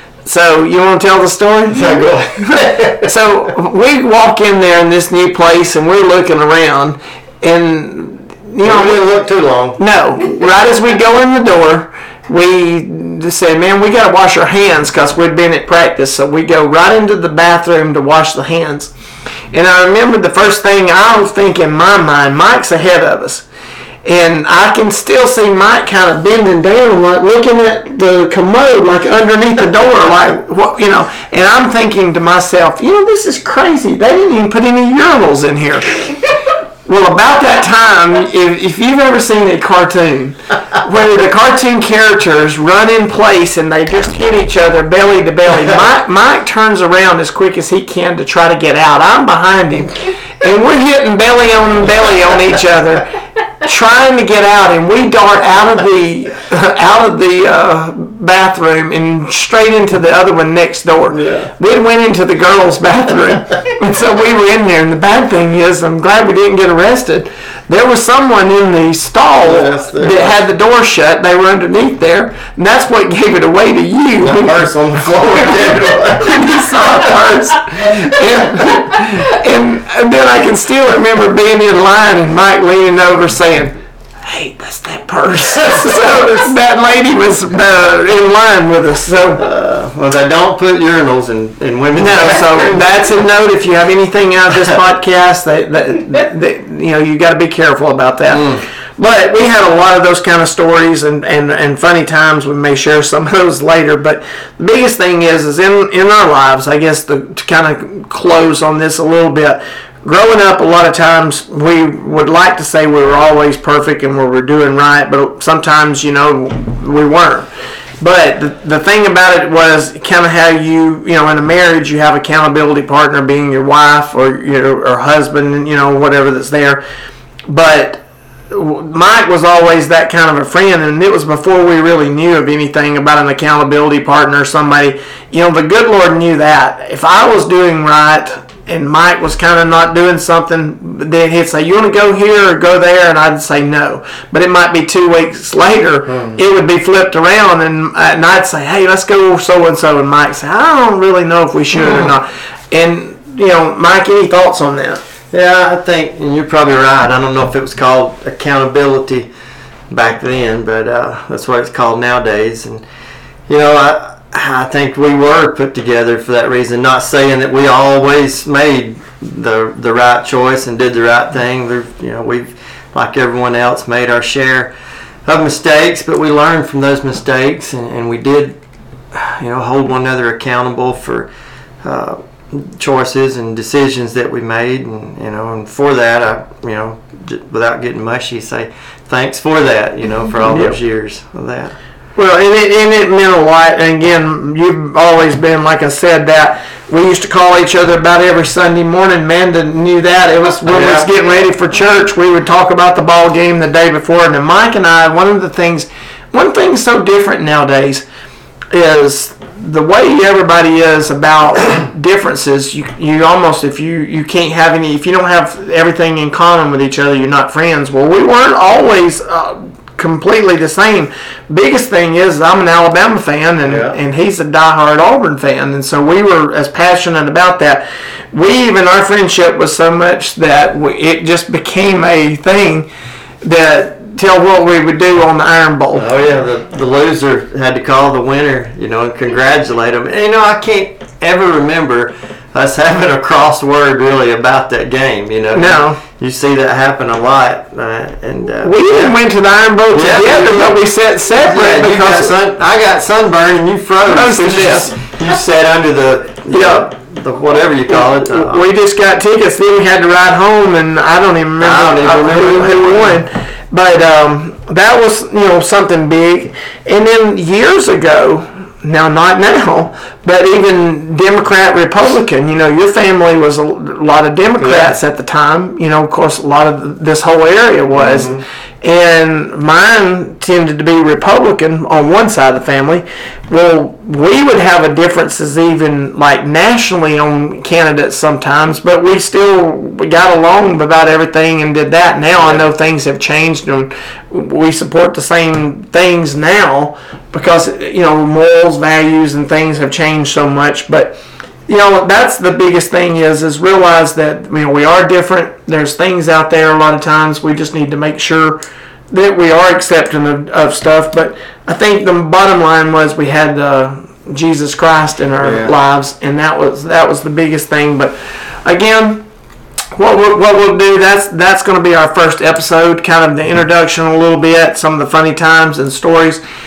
So you want to tell the story? Yeah, go so we walk in there in this new place and we're looking around and you know didn't look too long. no right as we go in the door we just say man we got to wash our hands because we'd been at practice so we go right into the bathroom to wash the hands and i remember the first thing i was thinking in my mind mike's ahead of us and I can still see Mike kind of bending down, like looking at the commode, like underneath the door, like what you know. And I'm thinking to myself, you know, this is crazy. They didn't even put any urinals in here. Well, about that time, if, if you've ever seen a cartoon where the cartoon characters run in place and they just hit each other belly to belly, Mike, Mike turns around as quick as he can to try to get out. I'm behind him, and we're hitting belly on belly on each other, trying to get out, and we dart out of the out of the uh, bathroom and straight into the other one next door. Yeah. We went into the girls' bathroom, and so we were in there. And the bad thing is, I'm glad we didn't get arrested. There was someone in the stall Yes, that was. had the door shut. They were underneath there, and that's what gave it away to you. The purse on the floor. he saw first. And, and, and then I can still remember being in line and Mike leaning over saying, Hey, that's that purse. so that lady was uh, in line with us. So, Uh, well, they don't put urinals in, in women's no, so that's a note. If you have anything out of this podcast, that, that, that you know, you got to be careful about that. But we had a lot of those kind of stories and, and, and funny times. We may share some of those later. But the biggest thing is, is in, in our lives, I guess, the, to kind of close on this a little bit. Growing up, a lot of times we would like to say we were always perfect and we were doing right, but sometimes, you know, we weren't. But the, the thing about it was kind of how you, you know, in a marriage, you have accountability partner being your wife or your or husband, you know, whatever that's there. But Mike was always that kind of a friend, and it was before we really knew of anything about an accountability partner, somebody. You know, the good Lord knew that. If I was doing right and Mike was kind of not doing something, then he'd say, "You want to go here or go there?" and I'd say no. But it might be two weeks later, it would be flipped around, and, and I'd say, "Hey, let's go so and so," and Mike say, "I don't really know if we should or not." And you know, Mike, any thoughts on that? Yeah, I think, and you're probably right. I don't know if it was called accountability back then, but uh, that's what it's called nowadays. And you know, I I think we were put together for that reason. Not saying that we always made the the right choice and did the right thing. There, you know, we've like everyone else made our share of mistakes, but we learned from those mistakes, and, and we did, you know, hold one another accountable for. Uh, choices and decisions that we made and you know and for that I you know without getting mushy say thanks for that you know for all Yep. those years of that Well, and it, and it meant a lot. And again, you've always been, like I said, that we used to call each other about every Sunday morning. Amanda knew that. It was when we was getting ready for church. We would talk about the ball game the day before. And then Mike and I, one of the things, one thing so different nowadays is the way everybody is about differences. You, you almost if you you can't have any if you don't have everything in common with each other, you're not friends. Well, we weren't always. Uh, completely the same. Biggest thing is I'm an Alabama fan and, Yeah. and he's a diehard Auburn fan, and so we were as passionate about that. We even our friendship was so much that we, it just became a thing that tell what we would do on the Iron Bowl. Oh yeah, the, the loser had to call the winner, you know, and congratulate him. And you know, I can't ever remember us having a crossword really about that game. You know, No. you see that happen a lot, uh, and uh, We even went to the Iron Bowl Yeah, together, but we sat separate yeah, you got because sun, I got sunburned and you froze. You, death. you sat under the Yeah. the whatever you call it. uh, we just got tickets. Then we had to ride home, and I don't even remember, I don't even remember who, who who won. But um, that was you know something big. And then years ago, now not now, but even Democrat Republican. You know, your family was a lot of Democrats at the time. You know, of course, a lot of this whole area was. Mm-hmm. And mine tended to be Republican on one side of the family. Well, we would have a differences even like nationally on candidates sometimes, but we still we got along about everything and did that. Now I know things have changed and we support the same things now because you know morals, values, and things have changed so much. But you know that's the biggest thing is is realize that you know we are different. There's things out there a lot of times we just need to make sure that we are accepting of, of stuff. But I think the bottom line was we had uh, Jesus Christ in our Yeah. lives, and that was that was the biggest thing. But again, what we'll, what we'll do that's that's going to be our first episode, kind of the introduction a little bit, some of the funny times and stories.